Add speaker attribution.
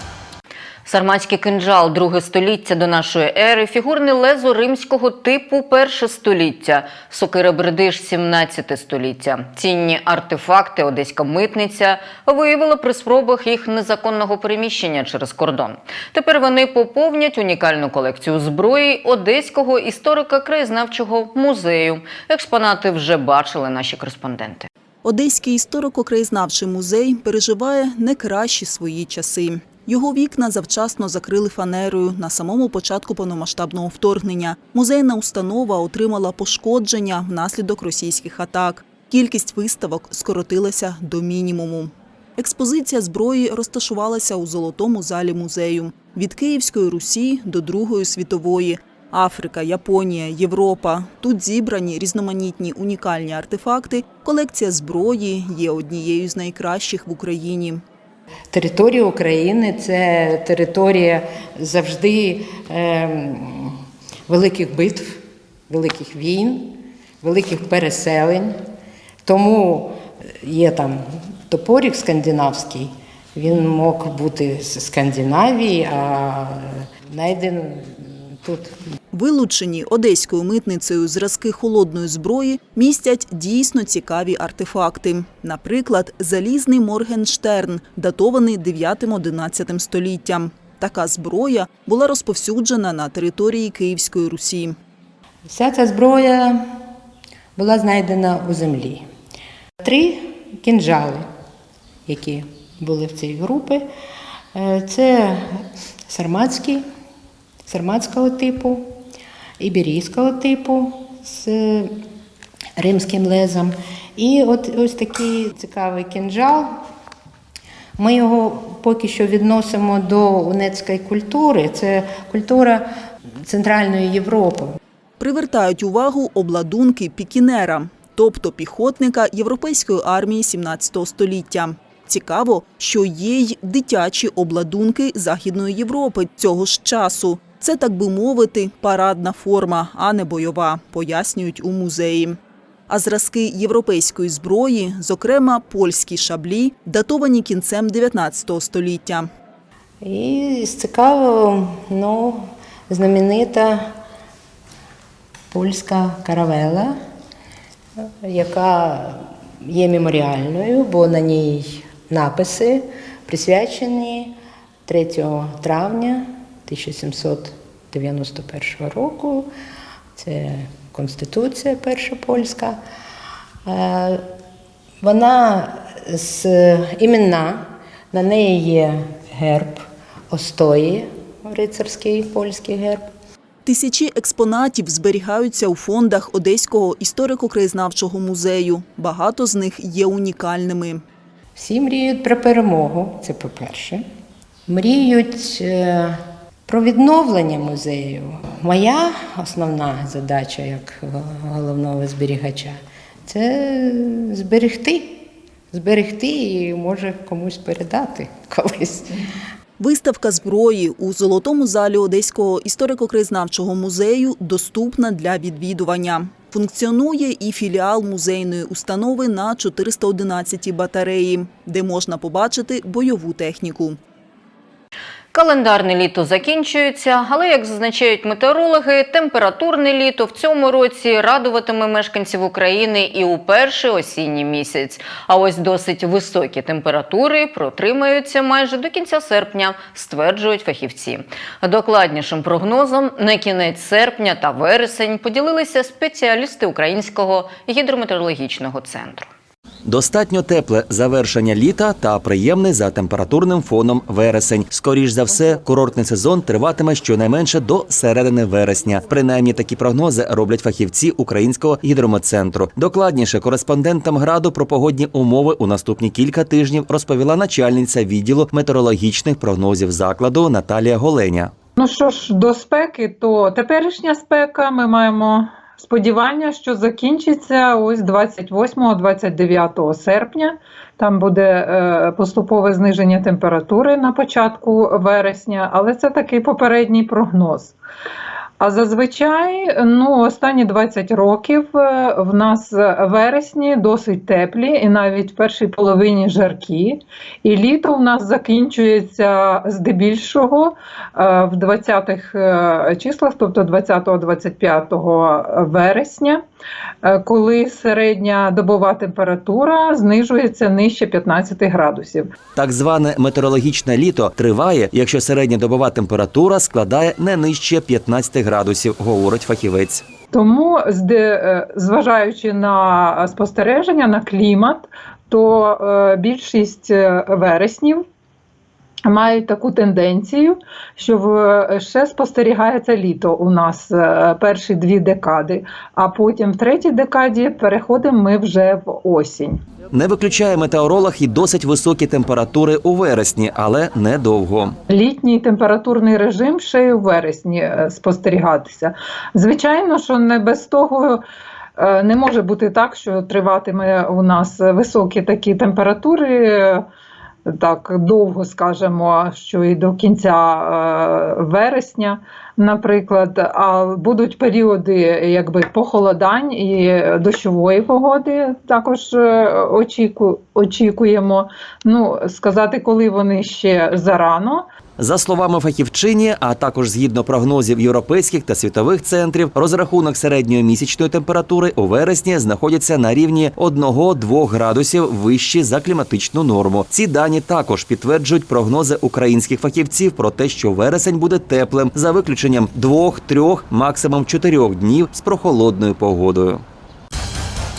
Speaker 1: Сарматський кинджал, друге століття до нашої ери, фігурне лезо римського типу перше століття, сокира Бердиш 17 століття. Цінні артефакти одеська митниця виявила при спробах їх незаконного переміщення через кордон. Тепер вони поповнять унікальну колекцію зброї Одеського історико-краєзнавчого музею. Експонати вже бачили наші кореспонденти.
Speaker 2: Одеський історико-краєзнавчий музей переживає не кращі свої часи. Його вікна завчасно закрили фанерою на самому початку повномасштабного вторгнення. Музейна установа отримала пошкодження внаслідок російських атак. Кількість виставок скоротилася до мінімуму. Експозиція зброї розташувалася у золотому залі музею від Київської Русі до Другої світової. Африка, Японія, Європа. Тут зібрані різноманітні унікальні артефакти. Колекція зброї є однією з найкращих в Україні.
Speaker 3: Територія України це територія завжди ем, великих битв, великих війн, великих переселень. Тому є там топорік скандинавський, він мог бути з Скандинавії, а знайден тут
Speaker 2: Вилучені одеською митницею зразки холодної зброї містять дійсно цікаві артефакти. Наприклад, залізний Моргенштерн, датований 9-11 століттям. Така зброя була розповсюджена на території Київської Русі.
Speaker 3: Вся ця зброя була знайдена у землі. Три кінжали, які були в цій групі, е, це сарматський, сарматського типу, іберійського типу з римським лезом. І от ось такий цікавий кінжал. Ми його поки що відносимо до унецької культури. Це культура Центральної Європи.
Speaker 2: Привертають увагу обладунки пікінера, тобто піхотника європейської армії 17 століття. Цікаво, що є й дитячі обладунки Західної Європи цього ж часу. Це, так би мовити, парадна форма, а не бойова, пояснюють у музеї. А зразки європейської зброї, зокрема польські шаблі, датовані кінцем 19 століття.
Speaker 3: І з цікавого, ну, знаменита польська каравела, яка є меморіальною, бо на ній написи присвячені 3 травня 1791 року. Це Конституція перша польська. Е, Вона з іменна, на неї є герб Остої, рицарський польський герб.
Speaker 2: Тисячі експонатів зберігаються у фондах Одеського історико-краєзнавчого музею. Багато з них є унікальними.
Speaker 3: Всі мріють про перемогу, це по-перше. Мріють е, про відновлення музею. Моя основна задача як головного зберігача це зберегти. Зберегти і може комусь передати колись.
Speaker 2: Виставка зброї у золотому залі Одеського історико-краєзнавчого музею доступна для відвідування. Функціонує і філіал музейної установи на 411 батареї, де можна побачити бойову техніку.
Speaker 1: Календарне літо закінчується, але як зазначають метеорологи, температурне літо в цьому році радуватиме мешканців України і у перший осінній місяць. А ось досить високі температури протримаються майже до кінця серпня, стверджують фахівці. Докладнішим прогнозом на кінець серпня та вересень поділилися спеціалісти Українського гідрометеорологічного центру.
Speaker 4: Достатньо тепле завершення літа та приємний за температурним фоном вересень. Скоріш за все, курортний сезон триватиме щонайменше до середини вересня. Принаймні такі прогнози роблять фахівці українського гідрометцентру. Докладніше кореспондентам граду про погодні умови у наступні кілька тижнів розповіла начальниця відділу метеорологічних прогнозів закладу Наталія Голеня.
Speaker 5: Ну що ж, до спеки, то теперішня спека ми маємо сподівання, що закінчиться ось 28-29 серпня. Там буде е, поступове зниження температури на початку вересня, але це такий попередній прогноз. А зазвичай, ну, останні 20 років е, в нас вересні досить теплі, і навіть в першій половині жаркі. І літо в нас закінчується здебільшого е, в 20-х е, числах, тобто 20-25 вересня, коли середня добова температура знижується нижче 15 градусів.
Speaker 4: Так зване метеорологічне літо триває, якщо середня добова температура складає не нижче 15 градусів, говорить фахівець.
Speaker 5: Тому, е, зважаючи на спостереження, на клімат, то е, більшість е, вереснів мають таку тенденцію, що в- ще спостерігається літо у нас е, перші дві декади, а потім в третій декаді переходимо ми вже в осінь.
Speaker 4: Не виключає метеоролог і досить високі температури у вересні, але недовго.
Speaker 5: літній температурний режим ще й у вересні е, спостерігатися. Звичайно, що не без того. е, Не може бути так, що триватиме у нас високі такі температури, так довго скажемо, що і до кінця е, вересня, наприклад. А будуть періоди якби похолодань і дощової погоди. Також е, очіку, очікуємо. Ну сказати, коли вони ще зарано.
Speaker 4: За словами фахівчині, а також згідно прогнозів європейських та світових центрів, розрахунок середньої місячної температури у вересні знаходиться на рівні 1-2 градусів вищі за кліматичну норму. Ці дані також підтверджують прогнози українських фахівців про те, що вересень буде теплим за виключенням 2-3, максимум 4 днів з прохолодною погодою.